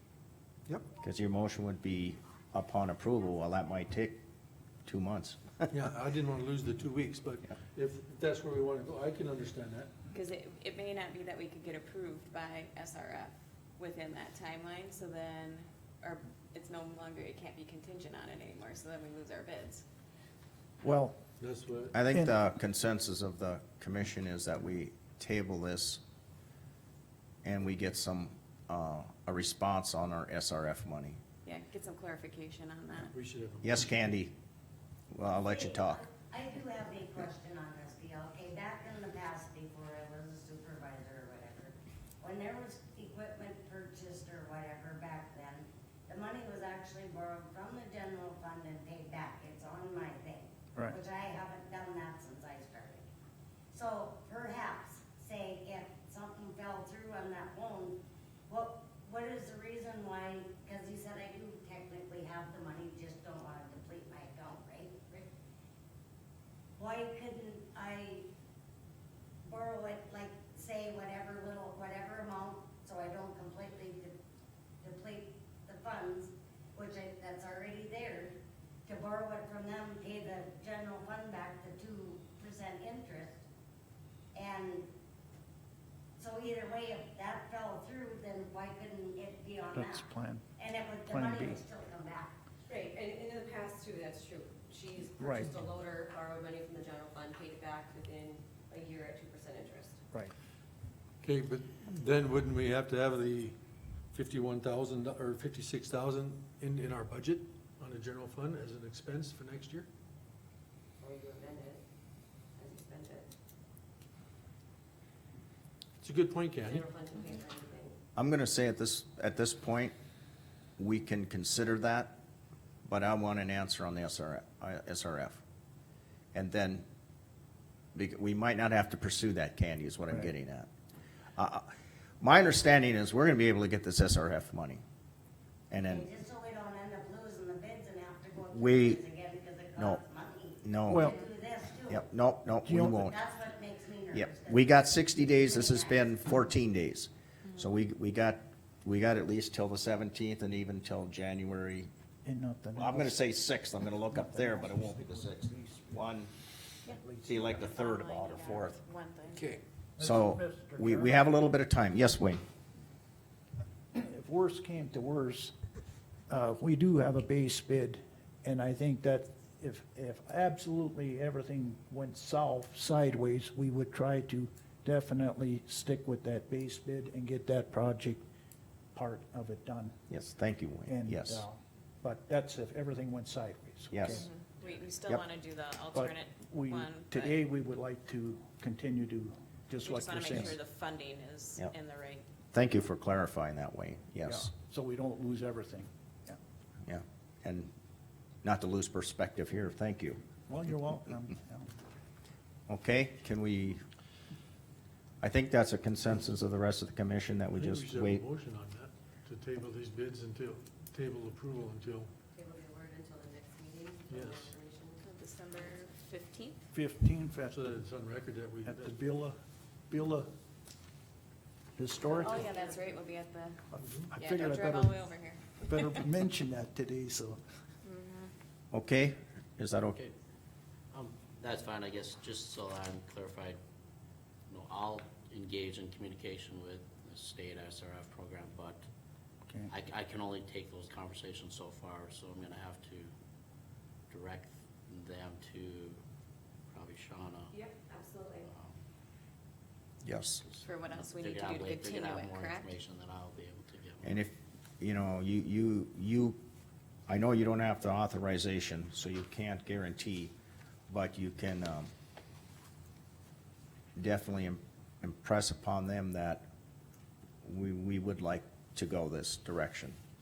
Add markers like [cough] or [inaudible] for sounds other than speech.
Yep, Because your motion would be upon approval, well, that might take two months. yeah, I didn't wanna lose the two weeks, but Yeah. if that's where we wanna go, I can understand that. Because it, it may not be that we could get approved by SRF within that timeline, so then, or it's no longer, it can't be contingent on it anymore, so then we lose our bids. Well. That's what, I think the consensus of the commission is that we table this and we get some, uh, a response on our SRF money. Yeah, get some clarification on that. we should have. Yes, Candy? Well, I'll let you talk. I do have a question on this deal. Okay, back in the past, before I was a supervisor or whatever, when there was equipment purchased or whatever back then, the money was actually borrowed from the general fund and paid back. It's on my thing. Right. Which I haven't done that since I started. So perhaps, say if something fell through on that loan, what, what is the reason why, cause you said I do technically have the money, just don't wanna deplete my account, right? Why couldn't I borrow it, like, say whatever little, whatever amount, so I don't completely de- deplete the funds, which I, that's already there, to borrow it from them, pay the general fund back the two percent interest, and so either way, if that fell through, then why couldn't it be on that? That's plan. And it would, the plan money B. would still come back. Right, and and in the past too, that's true. She's Right. purchased a loader, borrowed money from the general fund, paid it back within a year at two percent interest. Right. Okay, but then wouldn't we have to have the fifty-one thousand or fifty-six thousand in, in our budget on the general fund as an expense for next year? Or you amend it as you spend it. It's a good point, Candy. General fund can pay for anything. I'm gonna say at this, at this point, we can consider that, but I want an answer on the SRF, uh, SRF. And then, bec- we might not have to pursue that, Candy, is what I'm Right. getting at. Uh, uh, My understanding is we're gonna be able to get this SRF money. And then, Just so we don't end up losing the bids and have to go We- through this again, because it no. costs money. no, Well- To do this too. yep, no, no, we You know- won't. That's what makes me nervous. Yep, 'cause we got sixty days, this has been fourteen days. So we, we got, we got at least till the seventeenth and even till January And nothing. Well, I'm gonna say sixth, I'm gonna look up there, but it won't be the sixth. One, see, like the third of all, or fourth. Oh One thing. Okay. So, we, we have a little bit of time, yes, Wayne? If worse came to worse, uh, we do have a base bid, and I think that if, if absolutely everything went south, sideways, we would try to definitely stick with that base bid and get that project part of it done. Yes, thank you, Wayne, And, yes, uh, But that's if everything went sideways. okay? yes. We, we still Yep. want to do the But alternate we, Mm-hmm. one, but today, we would like to continue to, we just just like want you're to make saying. sure the funding is Yep. in the right. Thank you for clarifying that, Wayne, Yeah, yes, So we don't lose everything. Yeah. yeah. And not to lose perspective here, thank you. Well, you're welcome. [laughs] Yeah. Okay, can we, I think that's a consensus of the rest of the commission that we I think just should have a wait. Motion on that, to table these bids until, table approval until, Table the word until the next meeting. for more Yes. information. December fifteenth? Fifteen fest so that it's on record that we, at the that- Billa, Billa Historic. Oh, yeah, that's right, we'll be at the, I yeah, figured don't I drive better, all the way over here. [laughs] better mention that today, so. Okay, is that okay? Okay, um, that's fine, I guess, just so I'm clarified, you know, I'll engage in communication with the state SRF program, but Okay. I, I can only take those conversations so far, so I'm gonna have to direct them to probably Shauna. Yep, absolutely. um, Yes. For what else we need figure to out do to way- figure continue out it, more correct? Information that I'll be able to give. them. And if, you know, you, you, you, I know you don't have the authorization, so you can't guarantee, but you can, um, definitely im- impress upon them that we, we would like to go this direction.